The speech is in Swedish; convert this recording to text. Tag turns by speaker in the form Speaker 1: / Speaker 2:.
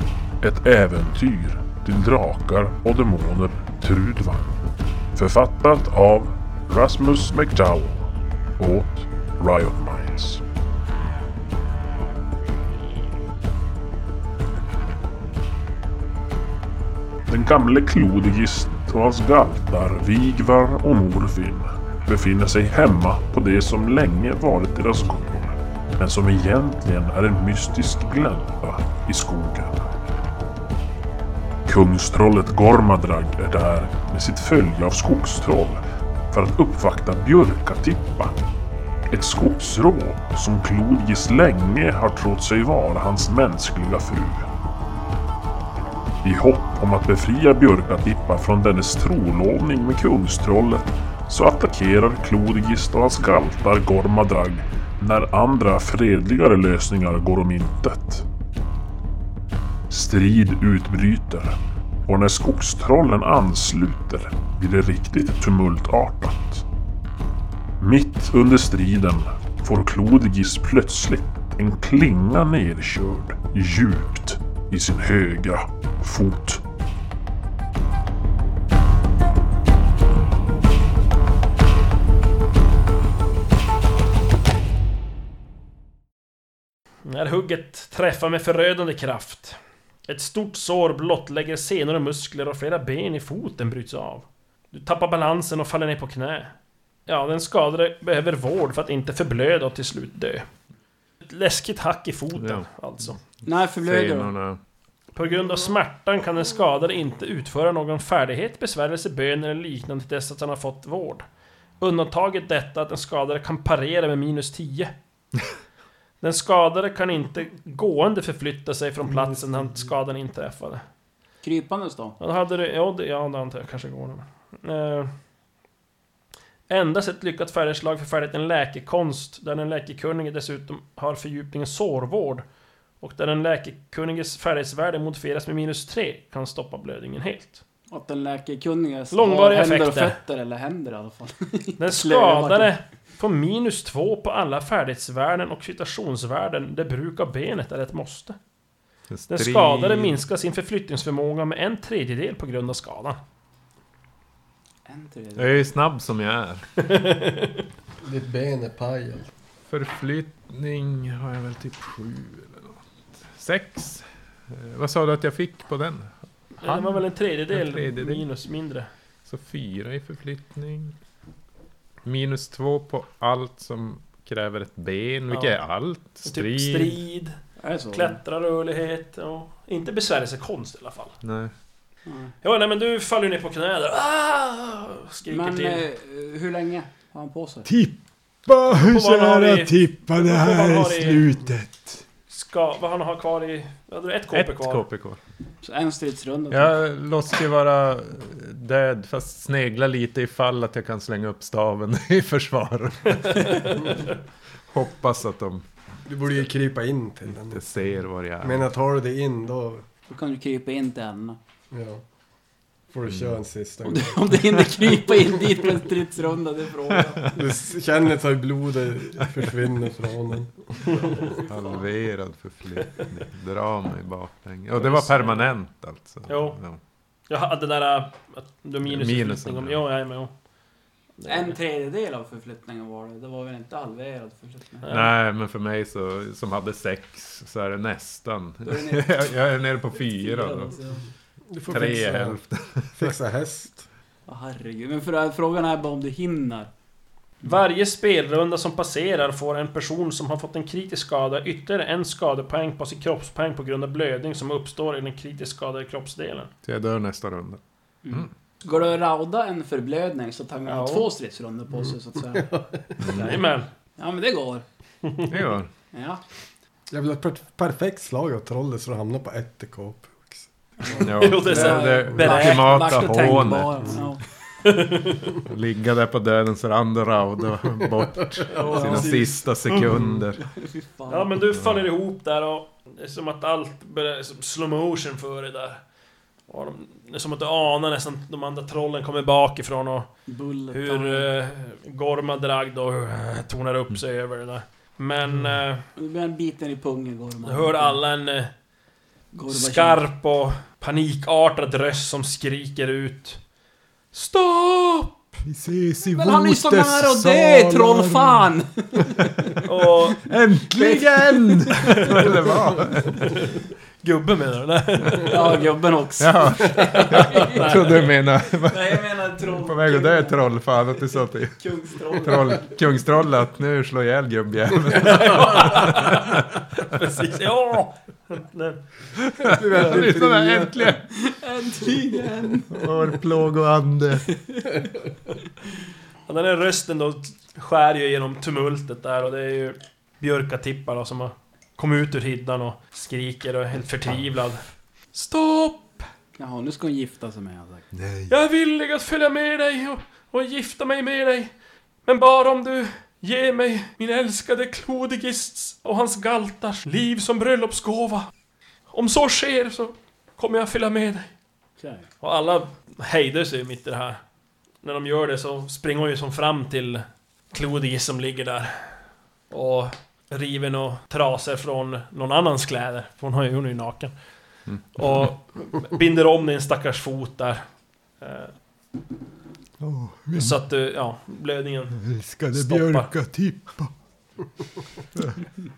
Speaker 1: Ett äventyr till drakar och demoner Trudvang. Författat av Rasmus McDowell åt Riot Minds. Den gamle Klodigist och hans galtar Vigvar och Morfin befinner sig hemma på det som länge varit deras gård. Men som egentligen är en mystisk glänta i skogen. Kungstrollet Gormadrag är där med sitt följe av skogstroll för att uppvakta Björkatippa. Ett skogsrå som Klodgis länge har trott sig vara hans mänskliga fru. I hopp om att befria Björkatippa från dennes trolovning med kungstrollet så attackerar Klodgist och hans galtar Gormadrag när andra fredligare lösningar går om intet. Strid utbryter och när skogstrollen ansluter blir det riktigt tumultartat. Mitt under striden får Klodigis plötsligt en klinga nedkörd djupt i sin höga fot.
Speaker 2: När hugget träffar med förödande kraft. Ett stort sår blottlägger senor och muskler och flera ben i foten bryts av. Du tappar balansen och faller ner på knä. Ja, den skadade behöver vård för att inte förblöda och till slut dö. Ett läskigt hack i foten, alltså.
Speaker 3: När förblöder du?
Speaker 2: På grund av smärtan kan den skadade inte utföra någon färdighet, besvärjelse, bön eller liknande till dess att han har fått vård. Undantaget detta att den skadade kan parera med minus 10. Den skadade kan inte gående förflytta sig från platsen när skadan inträffade.
Speaker 3: Krypandes då?
Speaker 2: Ja, då hade du... Ja, det, ja, det antar jag kanske går nu. Eh, endast ett lyckat färdigslag för färdigheten läkekonst, där den läkekunnige dessutom har fördjupningen sårvård. Och där den läkekunniges färdighetsvärde modifieras med minus 3 kan stoppa blödningen helt.
Speaker 3: Att den läkekunniga
Speaker 2: Långvariga
Speaker 3: har händer och
Speaker 2: effekter.
Speaker 3: fötter, eller händer i alla fall.
Speaker 2: Den
Speaker 3: Slövar
Speaker 2: skadade får minus 2 på alla färdighetsvärden och kvitationsvärden där bruk av benet är ett måste. Den skadade minskar sin förflyttningsförmåga med en tredjedel på grund av skadan.
Speaker 3: En
Speaker 4: Jag är
Speaker 3: tredjedel.
Speaker 4: ju snabb som jag är.
Speaker 5: Ditt ben är paj alltså.
Speaker 4: Förflyttning har jag väl typ sju eller något. Sex. Eh, vad sa du att jag fick på den?
Speaker 2: Det var väl en tredjedel,
Speaker 4: En tredjedel.
Speaker 2: minus mindre.
Speaker 4: Så fyra i förflyttning. Minus två på allt som kräver ett ben. Vilket
Speaker 2: Ja.
Speaker 4: är allt?
Speaker 2: Typ
Speaker 4: Strid?
Speaker 2: strid,
Speaker 3: det så?
Speaker 2: klättra, rörlighet och... Inte besvärjelsekonst i alla fall.
Speaker 4: Nej.
Speaker 3: Nej.
Speaker 2: Ja, nej men du faller ju ner på knä där. Ah! Skriker
Speaker 3: Men
Speaker 2: till.
Speaker 3: eh, hur länge har han på sig?
Speaker 5: Tippa,
Speaker 2: i-
Speaker 5: kära Tippa, det här är slutet.
Speaker 2: Ska, vad han har kvar i... Ja, du ett KP
Speaker 4: Ett
Speaker 2: kvar.
Speaker 4: KP kvar.
Speaker 3: Så en stridsrunda?
Speaker 4: Jag låtsas ju vara död fast snegla lite ifall att jag kan slänga upp staven i försvar. Hoppas att de
Speaker 5: Du borde ju krypa in till den.
Speaker 4: inte ser var jag är.
Speaker 5: Men att tar du dig in då,
Speaker 3: Då kan du krypa in till henne.
Speaker 5: ja. Får du köra en sista
Speaker 3: Om
Speaker 5: gång.
Speaker 3: du, om du hinner krypa in dit med en stridsrunda, det är frågan.
Speaker 5: Du känner att blodet försvinner från den.
Speaker 4: Halverad förflyttning. Dra mig baklänges. Och det var permanent alltså.
Speaker 2: Jo.
Speaker 4: Ja.
Speaker 2: Jag hade där... äh, att Du har minus
Speaker 4: Minusen,
Speaker 2: förflyttning om...
Speaker 4: ja.
Speaker 2: Ja, jag är med. ja.
Speaker 3: En tredjedel av förflyttningen var det. Det var väl inte halverad förflyttning?
Speaker 4: Nej, men för mig så, som hade sex så är det nästan.
Speaker 3: Är det
Speaker 4: jag jag är nere på fyra då.
Speaker 5: Du får
Speaker 4: Tre
Speaker 5: fixa,
Speaker 4: hälften.
Speaker 5: fixa häst.
Speaker 3: Ja, herregud. Men för, frågan är bara om du hinner.
Speaker 2: Varje spelrunda som passerar får en person som har fått en kritisk skada ytterligare en skadepoäng på sin kroppspoäng på grund av blödning som uppstår i den kritiskt skadade kroppsdelen.
Speaker 4: Så jag dör nästa runda.
Speaker 3: Mm. Går det att rauda en förblödning så tar han
Speaker 2: Ja.
Speaker 3: två stridsrundor på sig så att säga.
Speaker 2: Jajamän.
Speaker 3: Ja men det går.
Speaker 4: Det går.
Speaker 3: Ja.
Speaker 5: Jag vill ha ett per- perfekt slag av trollet så du hamnar på ett i KP också.
Speaker 4: Ja,
Speaker 2: Jo, det är så här
Speaker 4: det, det
Speaker 2: beräknat,
Speaker 4: ultimata hånet.
Speaker 3: Ja.
Speaker 4: Ligga där på dödens rand och rauda bort sina sista sekunder.
Speaker 3: Fy fan.
Speaker 2: Ja men du faller ihop där och det är som att allt börjar som slow motion för dig där. Och de, det är som att du anar nästan att de andra trollen kommer bakifrån och
Speaker 3: Bullet
Speaker 2: hur eh, Gormadrag då eh, tornar upp sig över det där. Men eh,
Speaker 3: Du blir en biten i pungen Gorman.
Speaker 2: du hör alla en eh. Skarp och panikartad röst som skriker ut Stopp!
Speaker 5: Vi ses i
Speaker 3: Men han är så nära att dö, trollfan!
Speaker 2: Och
Speaker 4: Äntligen! Eller vad?
Speaker 2: gubben menar du?
Speaker 3: Ja, gubben också.
Speaker 4: Ja, jag trodde du menade
Speaker 3: Nej, jag menar troll...
Speaker 4: på väg att dö trollfan att du sa till
Speaker 3: Kungstrollen.
Speaker 4: troll, kungstrollet nu slår ihjäl gubbjäveln.
Speaker 2: Precis, ja!
Speaker 4: Lyssna där, äntligen!
Speaker 3: Äntligen!
Speaker 4: Vår plågoande.
Speaker 2: Och den här rösten då skär ju genom tumultet där och det är ju Björkatippar då som har kommit ut ur hyddan och skriker och är helt förtvivlad. Stopp!
Speaker 3: Jaha, nu ska hon gifta sig med honom.
Speaker 5: Nej.
Speaker 2: Jag är villig att följa med dig och, och gifta mig med dig. Men bara om du ger mig min älskade Klodigists och hans galtars liv som bröllopsgåva. Om så sker så kommer jag följa med dig.
Speaker 3: Okej.
Speaker 2: Och alla hejdar sig mitt i det här. När de gör det så springer hon ju som fram till Klodigis som ligger där. Och river några trasor från någon annans kläder. För hon, har ju, hon är ju naken. Och binder om din stackars fot där.
Speaker 5: Min
Speaker 2: Så att, eh, ja, blödningen
Speaker 5: älskade
Speaker 2: Stoppa.
Speaker 5: björkatippa.